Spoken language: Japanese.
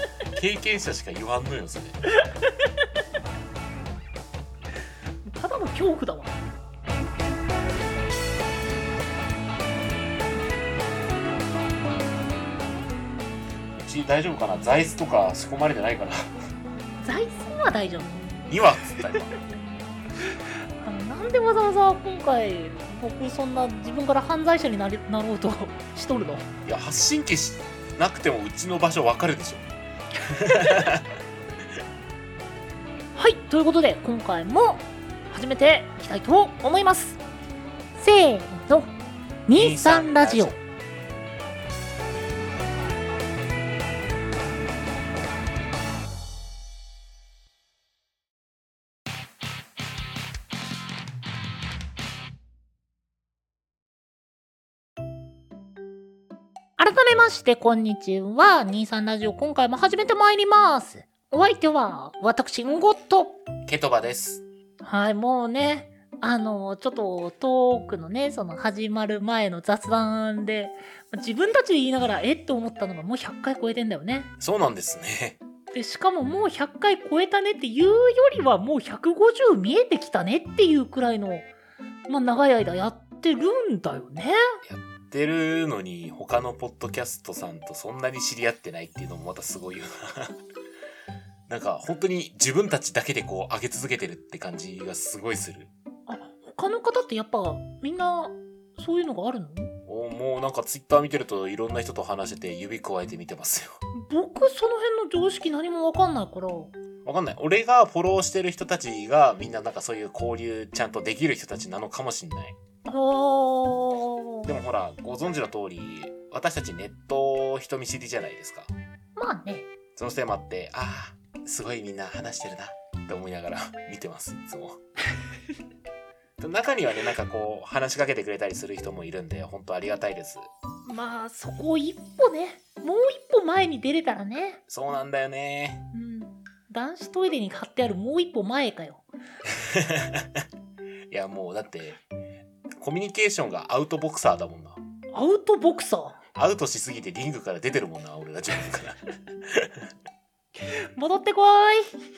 経験者しか言わんのよ、それ。ただの恐怖だわ。うち大丈夫かな座椅子とか仕込まれてないかな座椅子は大丈夫。今っつった今。あのなんでわざわざ今回、僕そんな自分から犯罪者になりなろうと しとるのいや、発信機しなくてもうちの場所わかるでしょ。はい、ということで今回も始めていきたいと思います。せーの、23ラジオ。改めまして、こんにちは。23ラジオ、今回も始めてまいります。お相手は、私、んごっと。ケトバです。はい、もうね、あの、ちょっとトークのね、その始まる前の雑談で、自分たちで言いながら、えって思ったのがもう100回超えてんだよね。そうなんですね。で、しかももう100回超えたねっていうよりは、もう150見えてきたねっていうくらいの、まあ長い間やってるんだよね。出るのに他のポッドキャストさんとそんなに知り合ってないっていうのもまたすごいよな。 なんか本当に自分たちだけでこう上げ続けてるって感じがすごいする。あ、他の方ってやっぱみんなそういうのがあるのおもうなんかツイッター見てるといろんな人と話してて指加えて見てますよ。 僕その辺の常識何もわかんないから、わかんない。俺がフォローしてる人たちがみんななんかそういう交流ちゃんとできる人たちなのかもしんない。あーでもほら、ご存知の通り、私たちネット人見知りじゃないですか。まあね。そのせいもあって、ああ、すごいみんな話してるなって思いながら 見てます、いつも。中にはね、なんかこう、話しかけてくれたりする人もいるんで、本当ありがたいです。まあそこを一歩ねもう一歩前に出れたらね、そうなんだよね。うん、男子トイレに貼ってあるもう一歩前かよいや、もうだって、コミュニケーションがアウトボクサーだもんな。アウトボクサーアウトしすぎてリングから出てるもんな、俺が自分から。 戻ってこい